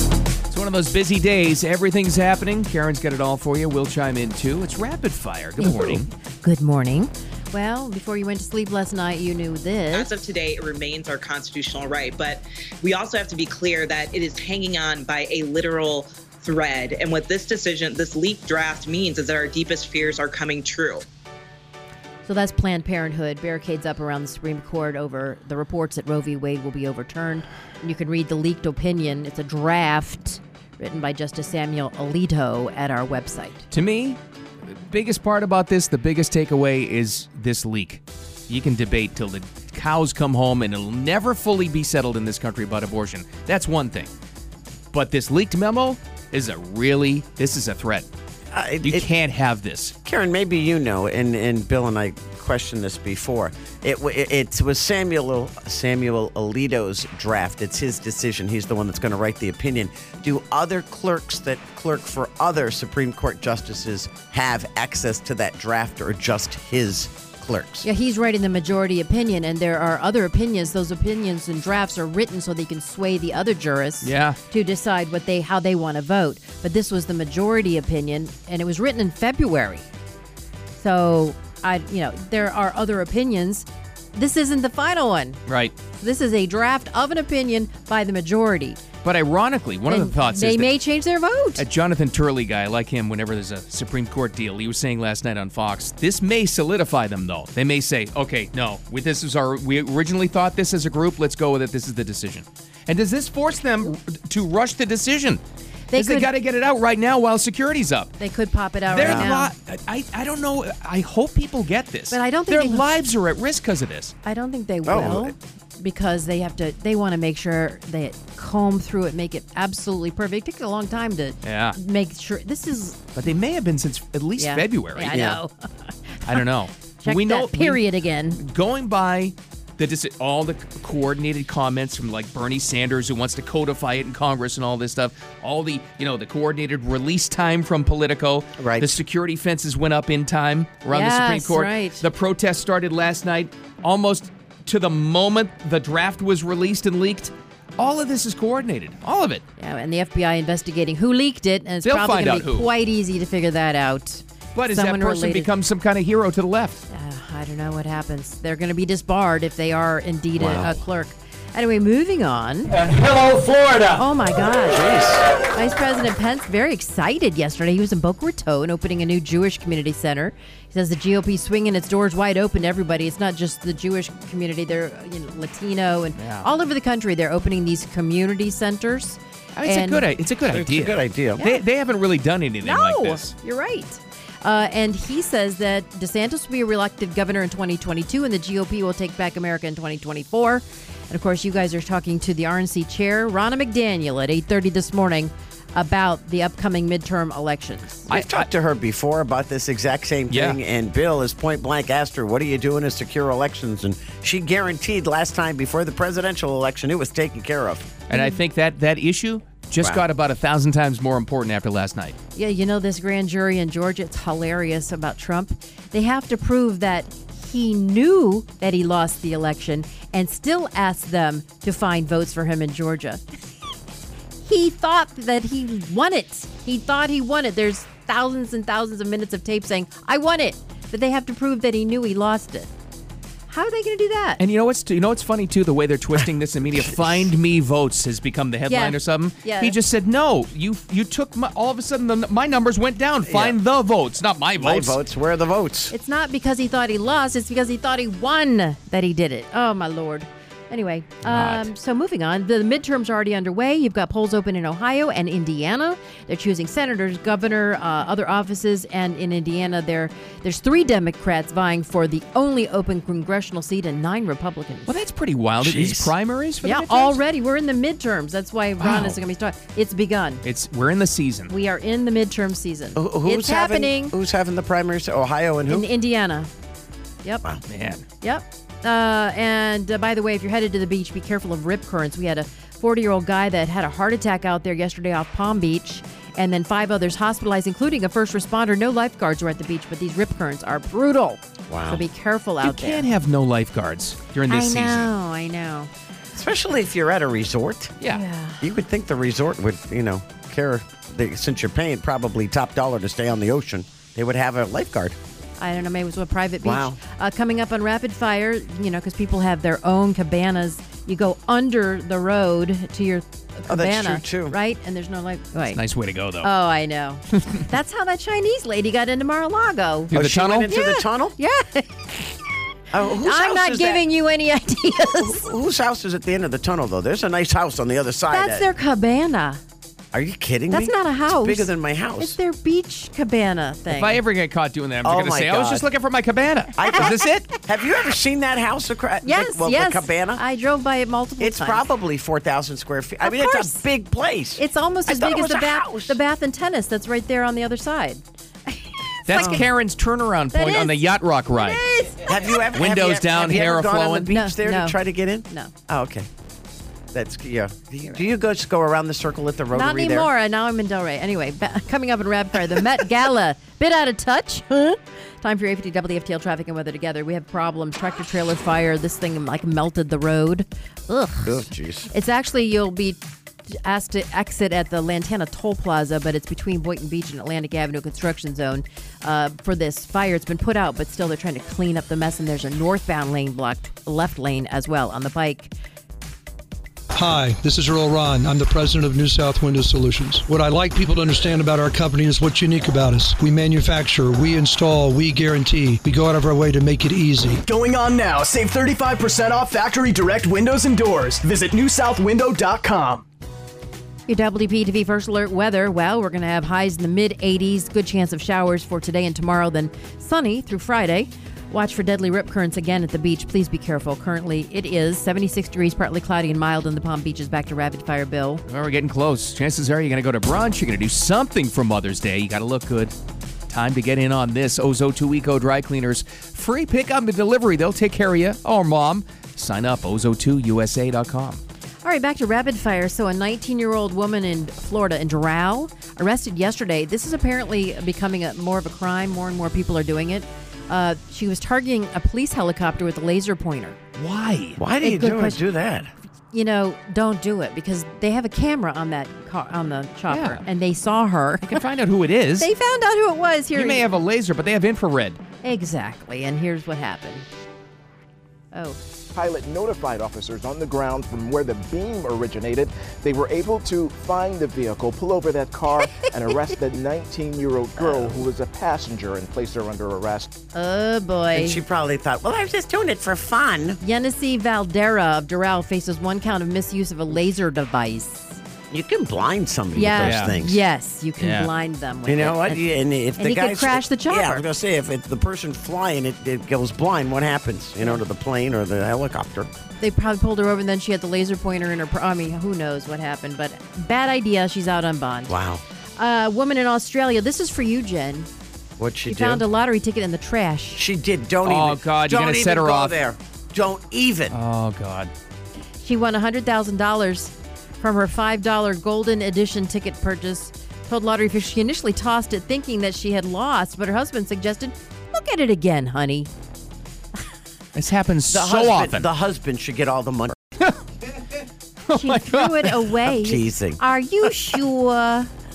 It's one of those busy days. Everything's happening. Karen's got it all for you. We'll chime in too. It's rapid fire. Good morning. Good morning. Well, before you went to sleep last night, you knew this. As of today, it remains our constitutional right. But we also have to be clear that it is hanging on by a literal thread. And what this decision, this leaked draft means is that our deepest fears are coming true. So that's Planned Parenthood. Barricades up around the Supreme Court over the reports that Roe v. Wade will be overturned. And you can read the leaked opinion. It's a draft written by Justice Samuel Alito at our website. To me, the biggest part about this, the biggest takeaway is this leak. You can debate till the cows come home and it'll never fully be settled in this country about abortion. That's one thing. But this leaked memo is a really this is a threat. Uh, it- You it- can't have this. Karen, maybe you know, and, and Bill and I questioned this before. It, w- it it was Samuel Samuel Alito's draft. It's his decision. He's the one that's going to write the opinion. Do other clerks that clerk for other Supreme Court justices have access to that draft, or just his clerks? Yeah, he's writing the majority opinion, and there are other opinions. Those opinions and drafts are written so they can sway the other jurists Yeah. to decide what they how they want to vote. But this was the majority opinion, and it was written in February. So I, you know, there are other opinions. This isn't the final one. Right. This is a draft of an opinion by the majority. But ironically, one of And the thoughts they is that- may change their vote. A Jonathan Turley guy, I like him whenever there's a Supreme Court deal, he was saying last night on Fox, this may solidify them though. They may say, okay, no, we, this is our, we originally thought this as a group, let's go with it, this is the decision. And does this force them to rush the decision? They Because they, could- got to get it out right now while security's up. they could pop it out Their right now. li- I, I don't know, I hope people get this. But I don't think Their they- lives are at risk because of this. I don't think they will Oh. because they have to. They want to make sure they comb through it, make it absolutely perfect. It takes a long time to Yeah. make sure this is But they may have been since at least yeah. February. Yeah, I Yeah. know. I don't know. Check we know that period again. going by the dis- all the coordinated comments from like Bernie Sanders who wants to codify it in Congress and all this stuff, all the you know the coordinated release time from Politico, Right. The security fences went up in time around the Supreme Yes, Court. right. The protest started last night, almost to the moment the draft was released and leaked. All of this is coordinated. All of it. Yeah, and the FBI investigating who leaked it, and it's They'll find probably going out to be who. quite easy to figure that out. But is Someone that person related- become some kind of hero to the left? Uh, I don't know what happens. They're going to be disbarred if they are indeed a, a clerk. Anyway, moving on. Hello, Florida. Oh my God. Vice President Pence very excited yesterday. He was in Boca Raton opening a new Jewish community center. He says the GOP swinging its doors wide open to everybody. It's not just the Jewish community; they're you know, Latino and all over the country. They're opening these community centers. I mean, it's a And- good. i- It's a good It's a idea. good idea. They, they haven't really done anything like No, this. you're right. Uh, and he says that DeSantis will be reelected governor in 2022, and the GOP will take back America in 2024. And of course, you guys are talking to the RNC chair, Ronna McDaniel, at 8:30 this morning about the upcoming midterm elections. I've talked to her before about this exact same Yeah. thing, and Bill is point blank asked her, What are you doing to secure elections? And she guaranteed last time before the presidential election it was taken care of. And I think that that issue just Wow. got about a thousand times more important after last night. Yeah, you know this grand jury in Georgia. It's hilarious about Trump. They have to prove that he knew that he lost the election and still asked them to find votes for him in Georgia. he thought that he won it. He thought he won it. There's thousands and thousands of minutes of tape saying, "I won it," but they have to prove that he knew he lost it. How are they going to do that? And you know what's you know what's funny too? The way they're twisting this in media. Find me votes has become the headline Yeah. or something. Yeah. He just said no. You you took my all of a sudden the, my numbers went down. Find the votes, not my My votes. votes, where are the votes? It's not because he thought he lost, it's because he thought he won that he did it. Oh, my Lord. Anyway, um, so moving on, the midterms are already underway. You've got polls open in Ohio and Indiana. They're choosing senators, governor, uh, other offices, and in Indiana, there there's three Democrats vying for the only open congressional seat and nine Republicans. Well, that's pretty wild. These primaries for yeah, the midterms? already we're in the midterms. That's why Ron Wow. is going to be starting. It's begun. It's we're in the season. We are in the midterm season. Who- Who's it's having, happening Who's having the primaries? Ohio and who? in Indiana. Yep. Man, Yep. Uh, and uh, by the way, if you're headed to the beach, be careful of rip currents. We had a 40 year old guy that had a heart attack out there yesterday off Palm Beach, and then five others hospitalized, including a first responder. No lifeguards were at the beach, but these rip currents are brutal. Wow. So be careful You out there. can't have no lifeguards during I know, this season. I know. Especially if you're at a resort. Yeah. You would think the resort would, you know, care, they, since you're paying probably top dollar to stay on the ocean, they would have a lifeguard. I don't know, maybe it was a private beach. Wow. Uh, coming up on Rapid Fire, you know, because people have their own cabanas. You go under the road to your Oh, that's cabana, true, too. right? And there's no life. Wait. Nice way to go, though. Oh, I know. that's how that Chinese lady got into Mar-a-Lago. Through Oh, the she went tunnel? into the tunnel? Yeah, Oh, whose I'm house not is giving that? you any ideas. Whose house is at the end of the tunnel, though? There's a nice house on the other side. That's that- their cabana. Are you kidding That's me? not a It's house. bigger than my house. It's their beach cabana thing. If I ever get caught doing that, I'm Oh going to my say, I was God. just looking for my cabana. I- Is this it? Have you ever seen that house across? yes, the, well, yes. the cabana. I drove by it multiple it's times. probably four thousand square feet. I Of mean, course. it's a big place. It's almost I as thought big as it was the a bath, house. the bath and tennis that's right there on the other side. That's Karen's turnaround That point on is- the yacht rock ride. Have you ever Windows have you ever- down, have you hair ever gone on flowing. the beach No, there no. to try to get in? No. Oh, okay. That's yeah. Do you, do you go just go around the circle at the rotary Not there? anymore. and Now I'm in Delray. Anyway, ba- coming up in Rab Car, the Met Gala. Bit out of touch. huh? Time for your AFT WFTL traffic and weather together. We have problems. Tractor trailer fire. This thing like melted the road. Ugh. Oh, jeez. It's actually you'll be asked to exit at the Lantana Toll Plaza, but it's between Boynton Beach and Atlantic Avenue construction zone uh, for this fire. It's been put out, but still they're trying to clean up the mess. And there's a northbound lane blocked, left lane as well on the bike. Hi, this is Earl Ron. I'm the president of New South Window Solutions. What I like people to understand about our company is what's unique about us. We manufacture, we install, we guarantee. We go out of our way to make it easy. Going on now. Save 35% off factory direct windows and doors. Visit newsouthwindow.com. Your WPTV First Alert weather. Well, we're going to have highs in the mid 80s, good chance of showers for today and tomorrow, then sunny through Friday. Watch for deadly rip currents again at the beach. Please be careful. Currently, it is 76 degrees, partly cloudy and mild in the Palm Beaches. Back to rapid fire, Bill. Well, we're getting close. Chances are you're going to go to brunch. You're going to do something for Mother's Day. You got to look good. Time to get in on this. Ozo Eco Dry Cleaners. Free pick on the delivery. They'll take care of you or mom. Sign up, ozo2usa.com. All right, back to rapid fire. So, a 19 year old woman in Florida, in Doral, arrested yesterday. This is apparently becoming a, more of a crime. More and more people are doing it. Uh, she was targeting a police helicopter with a laser pointer. Why? Why do Hey, you good do, it- question. do that? you know, don't do it because they have a camera on that car on the chopper, Yeah. and they saw her. You can find out who it is. they found out who it was. Here, you may have a laser, but they have infrared. exactly, and here's what happened. Oh, pilot notified officers on the ground from where the beam originated. They were able to find the vehicle, pull over that car, and arrest the 19 year old girl who was a passenger and place her under arrest. oh boy. And she probably thought, well, I was just doing it for fun. Yenisei Valdera of Doral faces one count of misuse of a laser device. You can blind somebody Yeah. with those things. Yes, you can Yeah. blind them. With You know it. what? Yeah, and if and the he could guy crash the Yeah, I chopper. was gonna say if it, the person flying it, it goes blind, what happens? You know, to the plane or the helicopter. They probably pulled her over, and then she had the laser pointer in her. pro- I mean, who knows what happened? But bad idea. She's out on bond. Wow, A woman in Australia. This is for you, Jen. what she You do? found a lottery ticket in the trash. she did. Don't Oh, even. God, you're don't gonna even set her go off. there. Don't even. Oh, God. She won $100,000 from her $5 golden edition ticket purchase. Told lottery officials she initially tossed it thinking that she had lost, but her husband suggested, Look at it again, honey. This happens the so husband, often. the husband should get all the money. She threw it away. I'm teasing. Are you sure?